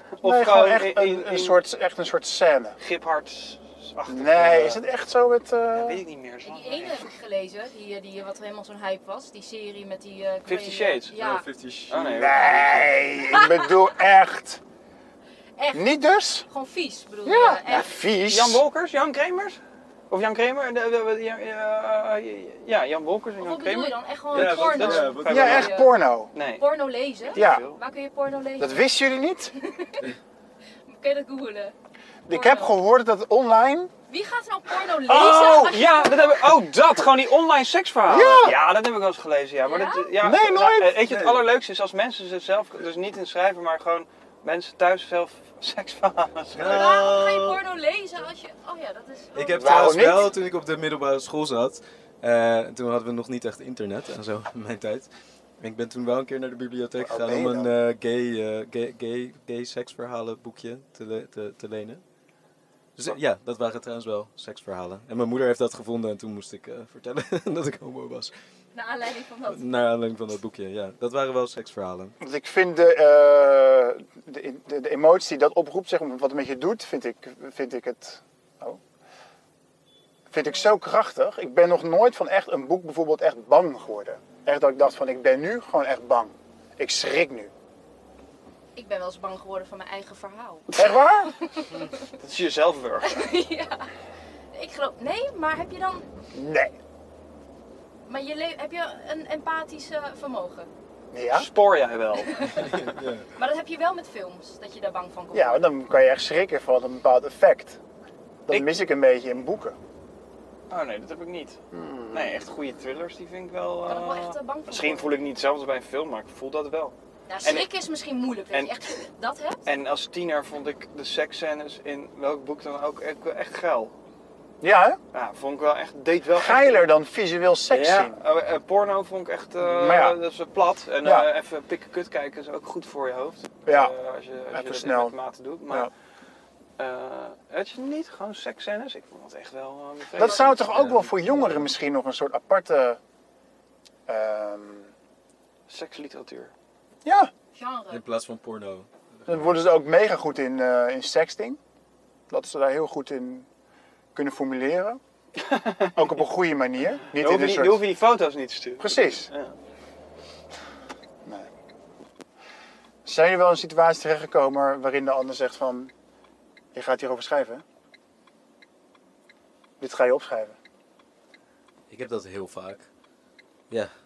Of Of nee, gewoon gewoon echt in- een, in- een in- soort, echt een soort scène. Giphards. Nee, is het echt zo met... eh, weet ik niet meer. Zo. Die ene heb ik gelezen, die, eh, die, wat helemaal zo'n hype was. Die serie met die... eh, Fifty Korean- Shades? Ja, Oh, Fifty Shades. Oh, nee. Nee, ik bedoel echt. echt. Niet dus? Gewoon vies, bedoel je. Ja, ja echt. vies. Jan Wolkers? Jan Kremers? Of Jan Kremer? De- de- de- ja, ja, ja, Jan Wolkers en Of Jan wat bedoel je Kremer. dan? Echt gewoon Ja, wat- porno. dat is- ja, wat- Ja, echt porno. Nee. Porno lezen? Ja. Waar kun je porno lezen? Dat wisten jullie niet? Kun je dat googelen? Ik heb gehoord dat online Wie gaat er nou porno lezen? Oh, als je- ja, dat heb ik, oh, dat, gewoon die online seksverhalen. Ja. dat heb ik wel eens gelezen, ja. Maar Ja? Dat, ja Nee, nooit. eh, weet je, het Nee. allerleukste is als mensen zichzelf, dus niet in schrijven, maar gewoon mensen thuis zelf seksverhalen schrijven. Maar Waarom ga je porno lezen als je... Oh ja, dat is... Ik heb Waarom trouwens wel, niet? toen ik op de middelbare school zat, eh, toen hadden we nog niet echt internet en zo in mijn tijd. En Ik ben toen wel een keer naar de bibliotheek Hoe oud gegaan om Oh, ben je een eh, gay, eh, gay, gay, gay seksverhalen boekje te, le- te, te lenen. Dus Oh. eh, ja, dat waren trouwens wel seksverhalen. En mijn moeder heeft dat gevonden en toen moest ik eh, vertellen dat ik homo was. Naar aanleiding van dat. Mm. Naar aanleiding van dat boekje, ja. Dat waren wel seksverhalen. Want ik vind de, eh, de, de, de emotie die dat oproept, zeg maar, wat het met je doet, vind ik, vind ik het. Oh. Vind ik zo krachtig. Ik ben nog nooit van echt een boek bijvoorbeeld echt bang geworden. Echt dat ik dacht van ik ben nu gewoon echt bang. Ik schrik nu. Ik ben wel eens bang geworden van mijn eigen verhaal. Echt waar? Dat is jezelf wurgen. Ik geloof... Nee, maar heb je dan... Nee. Maar je le- heb je een empathisch eh, vermogen? Ja? Spoor jij wel. Maar dat heb je wel met films, dat je daar bang van komt. Ja, dan kan je echt schrikken van een bepaald effect. Dat Ik- mis ik een beetje in boeken. Oh nee, dat heb ik niet. Hmm. Nee, echt goede thrillers, die vind ik wel... Kan ik wel eh, echt, eh, bang voor Misschien worden. voel ik niet hetzelfde als bij een film, maar ik voel dat wel. Nou, En- schrik is misschien moeilijk, dat en- je echt dat hebt. En als tiener vond ik de seksscènes in welk boek dan ook echt, wel echt geil. Ja, hè? Ja, vond ik wel echt, deed wel echt- geiler dan visueel seks ja, zien. eh, eh, porno vond ik echt, eh, Maar ja. dat is eh, plat. En eh, Ja. even pikken kut kijken is ook goed voor je hoofd. Ja. Eh, als je, als Even je dat snel. met mate doet. Maar Ja. eh, had je niet gewoon seksscènes? Ik vond dat echt wel... eh, bevredigend. Dat zou toch ook wel voor jongeren misschien nog een soort aparte. ehm, Seksliteratuur. Ja, Genre. In plaats van porno. dan worden ze ook mega goed in, eh, in sexting. Dat ze daar heel goed in kunnen formuleren. ook op een goede manier. Dan Niet hoef, in je, een die- dan hoef soort... je die foto's niet te sturen. Precies. Ja. Nee. Zijn jullie wel in een situatie terechtgekomen waarin de ander zegt van... Je gaat hierover schrijven, hè? Dit ga je opschrijven. Ik heb dat heel vaak. Ja.